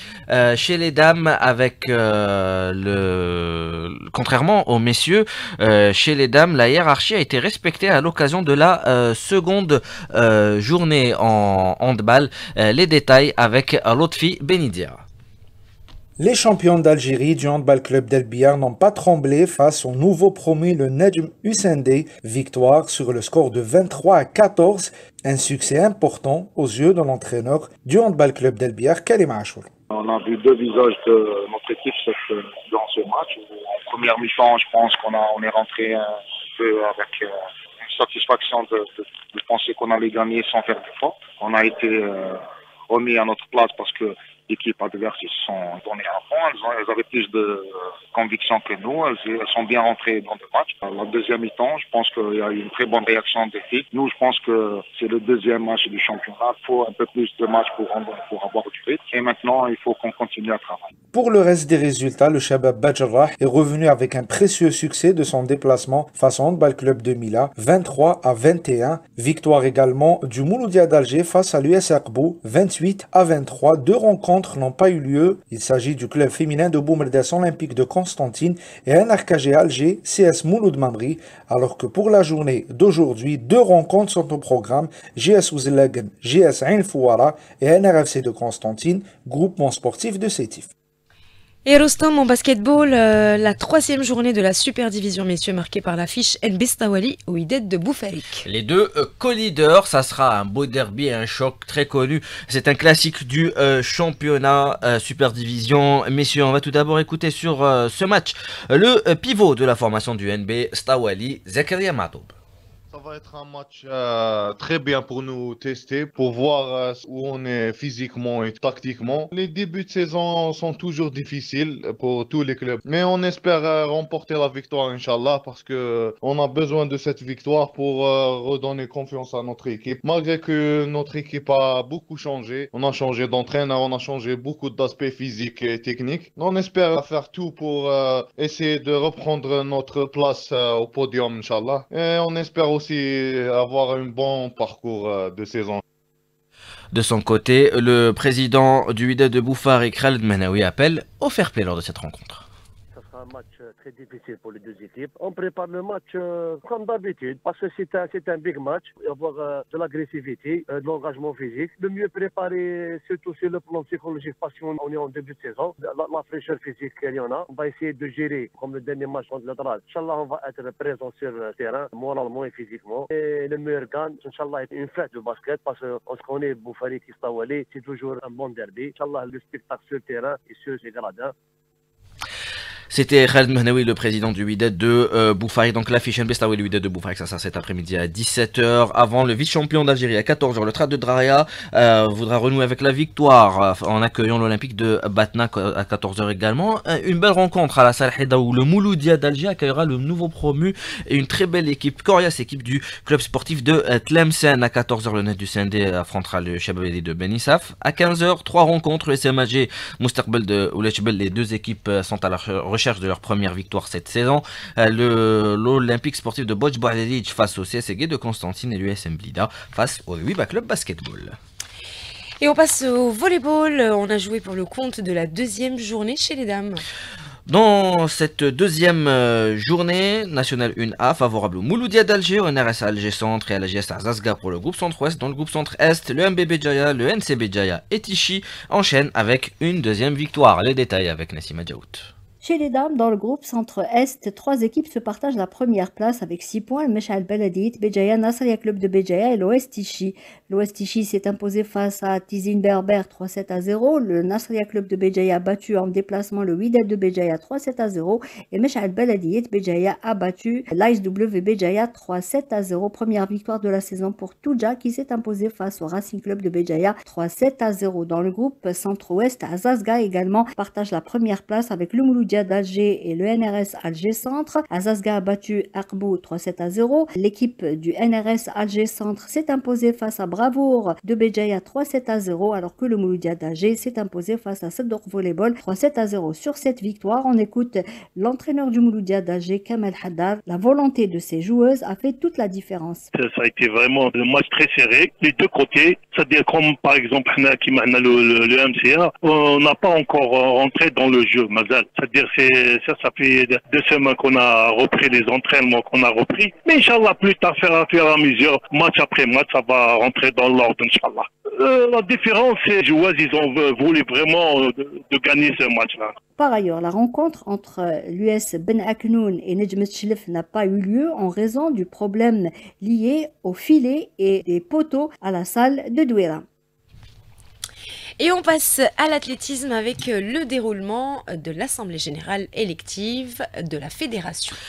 Euh, chez les dames, avec euh, le contrairement aux messieurs, chez les dames, la hiérarchie a été respectée à l'occasion de la seconde journée en handball. les détails avec Lotfi Benidia. Les champions d'Algérie du handball club d'Elbiar n'ont pas tremblé face au nouveau promu le Nejm Hussein victoire sur le score de 23 à 14, un succès important aux yeux de l'entraîneur du handball club d'Elbiar, Karim Achour. On a vu deux visages de notre équipe dans ce match. En première mi-temps, je pense qu'on on est rentré un peu avec euh, une satisfaction de, penser qu'on allait gagner sans faire d'effort. On a été euh, remis à notre place parce que équipes adverses se sont données à fond. Elles, avaient plus de conviction que nous. Elles, sont bien rentrées dans le match. La deuxième mi-temps, je pense qu'il y a eu une très bonne réaction des filles. Nous, je pense que c'est le deuxième match du championnat. Il faut un peu plus de matchs pour, avoir du rythme. Et maintenant, il faut qu'on continue à travailler. Pour le reste des résultats, le Shabab Bajarrah est revenu avec un précieux succès de son déplacement face au Handball Club de Mila, 23 à 21. Victoire également du Mouloudia d'Alger face à l'US Akbou, 28 à 23. Deux n'ont pas eu lieu. Il s'agit du club féminin de Boumerdes Olympique de Constantine et un RKG Alger CS Mouloud Mamri, alors que pour la journée d'aujourd'hui, deux rencontres sont au programme GS Ouzelagen, GS Ain et NRFC de Constantine, groupement sportif de Sétif. Et Rostom en basketball, euh, la troisième journée de la Super Division messieurs marquée par l'affiche Nbestawali au IDET de Boufarik. Les deux euh, co-leaders, ça sera un beau derby et un choc très connu. C'est un classique du euh, championnat Super Division. Messieurs, on va tout d'abord écouter sur ce match le pivot de la formation du NB, Stawali, Zakaria Matoub. Ça va être un match euh, très bien pour nous tester, pour voir euh, où on est physiquement et tactiquement. Les débuts de saison sont toujours difficiles pour tous les clubs, mais on espère euh, remporter la victoire, Inch'Allah, parce que on a besoin de cette victoire pour redonner confiance à notre équipe. Malgré que notre équipe a beaucoup changé, on a changé d'entraîneur, on a changé beaucoup d'aspects physiques et techniques. On espère faire tout pour essayer de reprendre notre place au podium, Inch'Allah. Et on espère aussi euh, de son côté, le président du WIDA de Bouffard, Khaled Menawi, appelle au fair play lors de cette rencontre un match euh, très difficile pour les deux équipes. On prépare le match euh, comme d'habitude parce que c'est un, c'est un big match. Il va avoir euh, de l'agressivité, de l'engagement physique. Le mieux préparé, surtout sur le plan psychologique parce qu'on est en début de saison. La, fraîcheur physique, il y en a. On va essayer de gérer comme le dernier match contre le Dral. Inch'Allah, on va être présent sur le terrain, moralement et physiquement. Et le meilleur gagne, Inch'Allah, est une fête de basket parce qu'on se connaît, Boufari, Kistawali, c'est toujours un bon derby. Inch'Allah, le spectacle sur le terrain et sur les gradins. C'était Khaled Mehnaoui, le président du WIDET de euh. Donc l'affiche Bestaoui, le WIDET de Boufarik, ça sera cet après-midi à 17h. Avant le vice-champion d'Algérie à 14h, le Trat de Draria euh, voudra renouer avec la victoire euh, en accueillant l'Olympique de Batna à 14h également. Euh, une belle rencontre à la salle Heda où le Mouloudia d'Alger accueillera le nouveau promu et une très belle équipe, Corias, équipe du club sportif de Tlemcen. À 14h, le net du CND affrontera le Chababedi de Benissaf. À 15h, trois rencontres, le SMAG, Moustarbel de Oulechbel. Les deux équipes sont à la recherche de leur première victoire cette saison. Euh, L'Olympique sportif de Boj face au CSG de Constantine et l'USM Blida face au Wiba Club Basketball. Et on passe au volleyball. On a joué pour le compte de la deuxième journée chez les dames. Dans cette deuxième euh, journée nationale 1A, favorable au Mouloudia d'Alger, au NRS Alger Centre et à la GS Arzazga pour le groupe Centre-Ouest. Dans le groupe Centre-Est, le MBB Jaya, le NCB Jaya et Tichy enchaînent avec une deuxième victoire. Les détails avec Nassima Djaout. Chez les dames, dans le groupe Centre-Est, trois équipes se partagent la première place avec 6 points. Le Meshal Beladit, Béjaïa, Nassaria Club de Béjaïa et l'OS Tichy. L'OS Tichy s'est imposé face à Tizine Berber 3-7 à 0. Le Nassaria Club de Béjaïa a battu en déplacement le Widet de Béjaïa 3-7 à 0. Et Meshal Beladit, Béjaïa a battu l'ISW Béjaïa 3-7 à 0. Première victoire de la saison pour Touja qui s'est imposé face au Racing Club de Béjaïa 3-7 à 0. Dans le groupe Centre-Ouest, Azazga également partage la première place avec le D'Alger et le NRS Alger Centre. Azazga a battu Akbou 3-7 à 0. L'équipe du NRS Alger Centre s'est imposée face à Bravour de Béjaïa 3-7 à 0 alors que le Mouloudia d'Alger s'est imposé face à Sedor Volleyball 3-7 à 0. Sur cette victoire, on écoute l'entraîneur du Mouloudia d'Alger, Kamel Haddad. La volonté de ses joueuses a fait toute la différence. Ça a été vraiment un match très serré, les deux côtés. C'est-à-dire comme par exemple le, le, le MCA, on n'a pas encore rentré dans le jeu, Mazal. C'est-à-dire c'est ça, fait deux semaines qu'on a repris les entraînements qu'on a repris. Mais Inch'Allah, plus tard, faire à faire à mesure, match après match, ça va rentrer dans l'ordre, Inch'Allah. Euh, la différence, c'est que ils ont voulu vraiment de, de gagner ce match-là. Par ailleurs, la rencontre entre l'US Ben Aknoun et Nejmet n'a pas eu lieu en raison du problème lié au filet et des poteaux à la salle de Douera. Et on passe à l'athlétisme avec le déroulement de l'Assemblée générale élective de la Fédération.